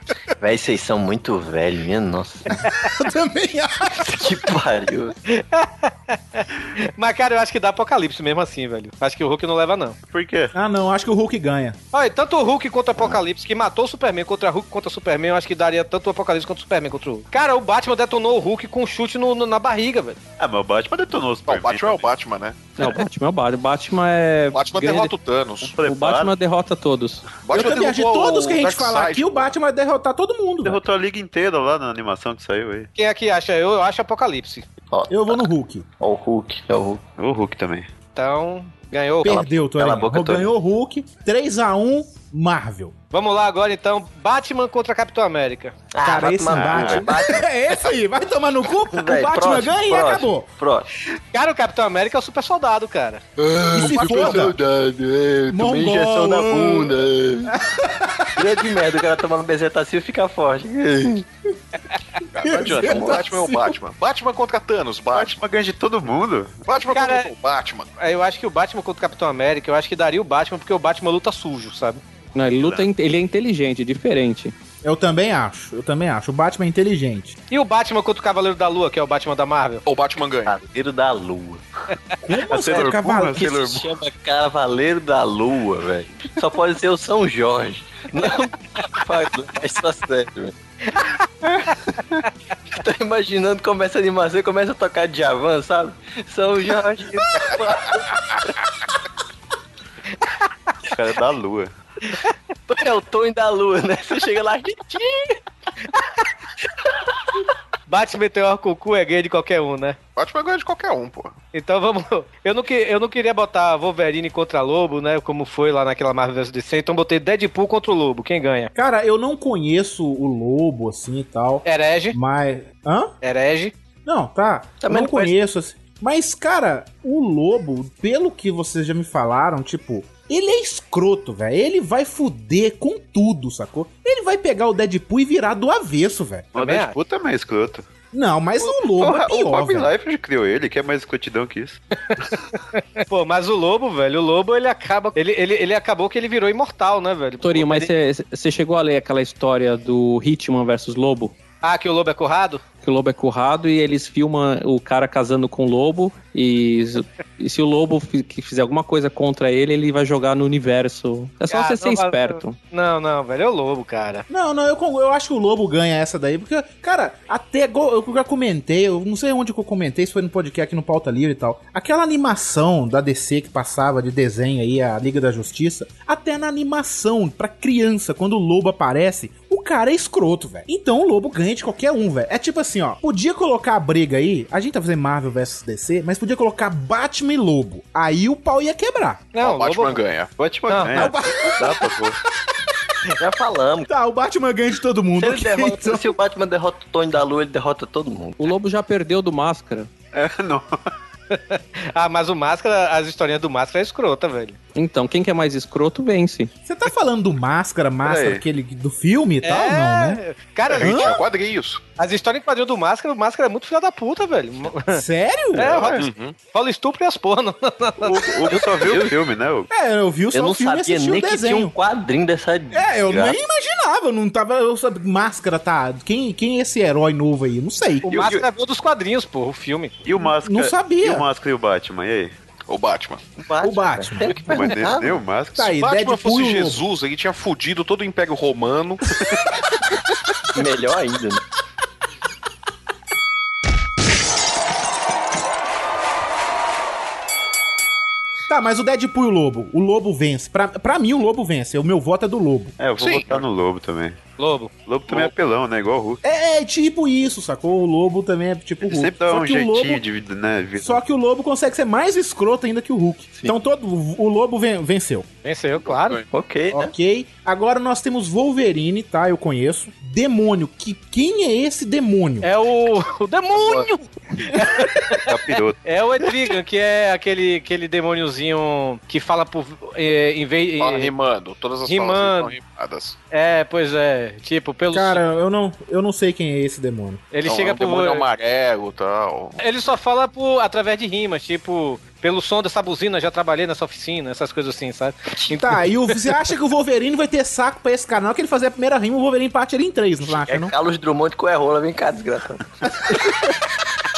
Véi, vocês são muito velhos, minha nossa. Eu também acho. que pariu. Mas, cara, eu acho que dá Apocalipse mesmo assim, velho. Acho que o Hulk não leva, não. Por quê? Ah, não, acho que o Hulk ganha. Olha, e tanto o Hulk contra o Apocalipse, que matou o Superman contra o Hulk contra o Superman, eu acho que daria tanto o Apocalipse quanto o Superman contra o Hulk. Cara, o Batman detonou o Hulk com um chute no- no- na barriga, velho. Ah, mas o Batman detonou os Não, o Batman é o Batman, né? Não, o Batman é o Batman. O Batman é. O Batman é ganha- derrota o Thanos. O é Batman derrota todos. O Eu Batman também acho que derrubou todos o que a gente Darkseid, falar aqui, o pô. Batman vai derrotar todo mundo. velho. Derrotou a liga inteira lá na animação que saiu aí. Quem é que acha? Eu, eu acho Apocalipse. Ó, Eu vou no Hulk. ó o Hulk, ó o Hulk. O Hulk também. Então, ganhou o Perdeu, cala a Torinho. boca, Torinho. Ganhou o Hulk. 3x1, Marvel. Vamos lá agora então, Batman contra Capitão América. Ah, Cara, vai esse tomar no cu, Batman. velho. Batman, É esse aí, vai tomar no cu, o velho, Batman próximo, ganha e próximo, acabou. Próximo. Cara, o Capitão América é o super soldado, cara. E se foda, é, Tomei injeção na Mongol. bunda. Grande merda, o cara tomando bezetacil fica forte. Cara, Não adianta, o Batman é o Batman. Batman contra Thanos, O Batman. Batman ganha de todo mundo. Batman Cara, contra o Batman. É, Eu acho que o Batman contra o Capitão América, eu acho que daria o Batman, porque o Batman luta sujo, sabe? Não, ele luta. in- Ele é inteligente, diferente. Eu também acho, eu também acho. O Batman é inteligente. E o Batman contra o Cavaleiro da Lua, que é o Batman da Marvel? O Batman ganha. Cavaleiro da Lua. Como assim, é Cavaleiro? que se chama Cavaleiro da Lua, velho. Só pode ser o São Jorge. Não faz só sério, velho. Tô imaginando como essa animação começa a tocar Djavan, sabe? São Jorge. O cara é da lua. É o Tony da Lua, né? Você chega lá, Bate meteor com o cu é gay de qualquer um, né? Batman ganha de qualquer um, pô. Então vamos. Eu não, que, eu não queria botar Wolverine contra Lobo, né? Como foi lá naquela Marvel vs DC. Então botei Deadpool contra o Lobo. Quem ganha? Cara, eu não conheço o Lobo, assim e tal. Herege. Mas. Hã? Herege. Não, tá. Também não não conheço. conheço, assim. Mas, cara, o Lobo, pelo que vocês já me falaram, tipo, ele é escroto, velho. Ele vai fuder com tudo, sacou? Ele vai pegar o Deadpool e virar do avesso, velho. O Também Deadpool também é escroto. Não, mas o Lobo Porra, é o pior, Bob velho. Life criou ele, que é mais escrotidão que isso. Pô, mas o Lobo, velho, o Lobo ele acaba. Ele, ele, ele acabou que ele virou imortal, né, velho? Torinho, mas você chegou a ler aquela história do Hitman versus Lobo? Ah, que o Lobo é currado? Que o lobo é currado e eles filmam o cara casando com o lobo. E, e se o lobo fi- que fizer alguma coisa contra ele, ele vai jogar no universo. É só Ah, você não, ser mas- esperto. Não, não, velho, é o Lobo, cara. Não, não, eu, con- eu acho que o Lobo ganha essa daí, porque, cara, até go- eu já comentei, eu não sei onde que eu comentei, se foi no podcast aqui no Pauta Livre e tal. Aquela animação da DC que passava de desenho aí, a Liga da Justiça, até na animação, pra criança, quando o Lobo aparece, o cara é escroto, velho. Então o Lobo ganha de qualquer um, velho. É tipo assim, ó, podia colocar a briga aí, a gente tá fazendo Marvel vs DC, mas podia colocar Batman e Lobo. Aí o pau ia quebrar. Não, o Batman Lobo... ganha. Batman Não, ganha. não, ba- Dá pra pôr. já falamos. Tá, o Batman ganha de todo mundo. Se, ele ok, derrota- então. se o Batman derrota o Tony da Lua, ele derrota todo mundo. O lobo já perdeu do máscara. É, não. Ah, mas o Máscara, as historinhas do Máscara é escrota, velho. Então, quem que é mais escroto vence. Você tá falando do Máscara, Máscara, Peraí. aquele do filme e tal? Não, né? É, Cara, A gente tinha quadrinhos. as histórias em quadril do Máscara, o Máscara é muito filho da puta, velho. Uhum. né? Sério? É, rola, rola estupro e as porra. não- O Hugo só viu o filme, né? Hugo? É, eu vi o Eu só não o filme e sabia assisti o nem que tinha desenho. um quadrinho dessa. É, eu desgraça. nem imaginava, eu não tava. Eu sabia, máscara tá. Quem, quem é esse herói novo aí? Eu Não sei. O E o- Máscara veio dos quadrinhos, porra, o filme. E o Máscara? Não sabia. E o Máscara e o Batman, e aí? O Batman. O Batman. Tem que Mas nem, perguntar. nem o Máscara. Tá aí, Se Batman Deadpool fosse e o Lobo. Jesus, ele tinha fudido todo o Império Romano. Melhor ainda, né? Tá, mas o Deadpool e o Lobo. O Lobo vence. Pra, pra mim, o Lobo vence. O meu voto é do Lobo. É, eu vou Sim. votar no Lobo também. Lobo. Lobo também é apelão, né? Igual o Hulk. É, é tipo isso, sacou? O Lobo também é tipo o Ele Hulk. sempre dá Só um que o jeitinho Lobo- de vida, né? vida. Só que o Lobo consegue ser mais escroto ainda que o Hulk. Então todo, o Lobo ven- venceu. Venceu, claro. Ok, né? Ok. Agora nós temos Wolverine, tá? Eu conheço. Demônio. Que, quem é esse demônio? É o, o demônio! Capiroto. É o Etrigan, que é aquele, aquele demôniozinho que fala por. é, em vez. Fala é, rimando. Todas as Rimando. palavras estão rimadas. É, pois é. Tipo, pelo. Cara, eu não, eu não sei quem é esse demônio. ele Então, chega é um por. demônio amarelo e tal. Ele só fala por, através de rimas, tipo, pelo som dessa buzina, já trabalhei nessa oficina, essas coisas assim, sabe? Tá, e o- você acha que o Wolverine vai ter saco pra esse canal que ele fazer a primeira rima, o Wolverine parte ele em três, não acha, É não? Carlos Drummond com errola, vem cá, desgraçado. Ah,